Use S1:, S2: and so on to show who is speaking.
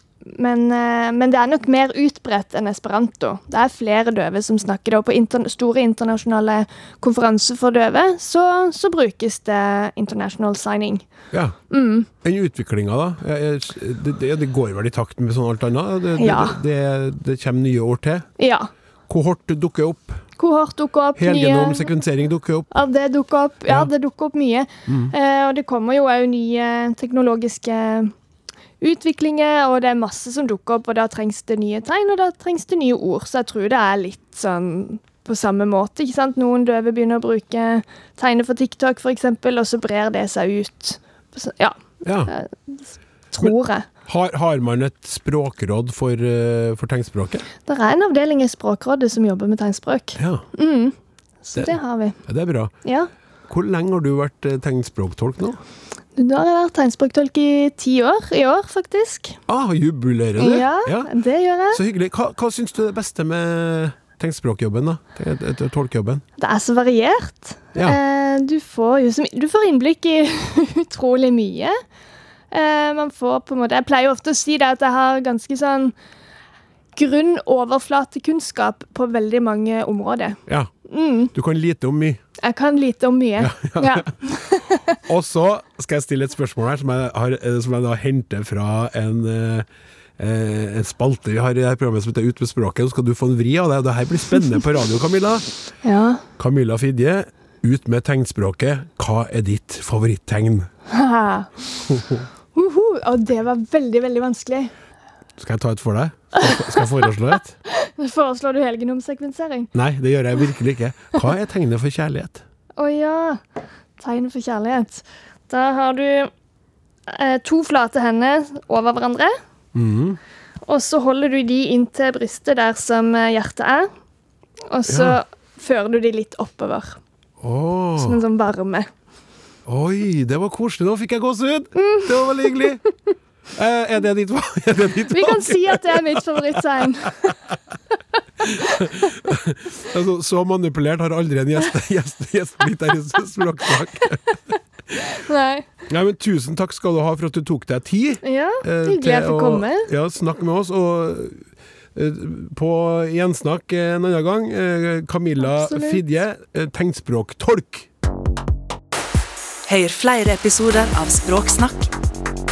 S1: Men, eh, men det er nok mer utbredt enn esperanto. Det er flere døve som snakker det, og på inter store internasjonale konferanser for døve så, så brukes det international signing.
S2: Ja.
S1: Mm.
S2: Den utviklinga, da? Det, det, det går vel i takt med sånn alt annet? Det,
S1: Ja.
S2: det, kommer nye år til?
S1: Ja.
S2: Kohort dukker opp.
S1: Kohort dukker opp.
S2: Helgenom sekvensering dukker opp.
S1: Ja, det dukker opp. Ja,
S2: Ja.
S1: det dukker opp mye.
S2: Mm.
S1: Eh, og det kommer jo òg nye teknologiske utviklinger, og det er masse som dukker opp, og da trengs det nye tegn, og da trengs det nye ord. Så jeg tror det er litt sånn på samme måte, ikke sant. Noen døve begynner å bruke tegner for TikTok, eksempel, og så brer det seg ut. Ja,
S2: Ja.
S1: tror jeg.
S2: Har, har man et språkråd for, eh, for tegnspråket?
S1: Det er en avdeling i Språkrådet som jobber med tegnspråk.
S2: Ja.
S1: Mm. Så
S2: Det-
S1: det har vi.
S2: ja, det er bra.
S1: Ja.
S2: Hvor lenge har du vært eh, tegnspråktolk nå?
S1: Da har jeg vært tegnspråktolk i ti år. I år, faktisk.
S2: Ah, jubilerende.
S1: Ja, det gjør jeg.
S2: Så hyggelig. Hva, hva syns du er det beste med tegnspråkjobben, da? Tolkejobben?
S1: Det er så variert.
S2: Ja.
S1: Eh, du, får du får innblikk i utrolig mye. Eh, man får på en måte Jeg pleier ofte å si det at jeg har ganske sånn grunn overflatekunnskap på veldig mange områder.
S2: Ja.
S1: Mm,
S2: Du kan lite om mye.
S1: Jeg kan lite om mye. Ja.
S2: Og så skal jeg stille et spørsmål her, som jeg, har, eh, som jeg da henter fra en eh, eh, en spalte vi har i det programmet som heter Ut med språket. Så skal du få en vri av det. Det her blir spennende på radio, Camilla.
S1: ja.
S2: Camilla Fidje, ut med tegnspråket. Hva er ditt favorittegn?
S1: Haha. Uhu, Og det var veldig, veldig vanskelig.
S2: Skal jeg ta et for deg? Skal skal jeg foreslå et?
S1: Foreslår du helgenomsekvensering?
S2: Nei, det gjør jeg virkelig ikke. Hva er tegnet for kjærlighet?
S1: Å ja. Tegn for kjærlighet. Da har du eh, to flate hender over hverandre.
S2: Mm.
S1: Og så holder du de inntil brystet der som eh, hjertet er. Og så
S2: Ja.
S1: fører du de litt oppover.
S2: Oh.
S1: Som en sånn varme.
S2: Oi, det var koselig. Nå fikk jeg gåsehud! Det var veldig hyggelig. Eh, er det ditt, valg?
S1: Vi kan si at det er mitt favorittegn.
S2: altså, Så manipulert har aldri en gjest, gjest, gjest blitt her i Språksnakk.
S1: Nei.
S2: Nei, men Tusen takk skal du ha for at du tok deg tid.
S1: Ja,
S2: eh,
S1: hyggelig jeg fikk komme.
S2: Ja, snakke med oss. Og eh, på gjensnakk en annen gang, Camilla
S3: Absolutt.
S2: Fidje, tegnspråktolk.
S3: Hør flere episoder av Språksnakk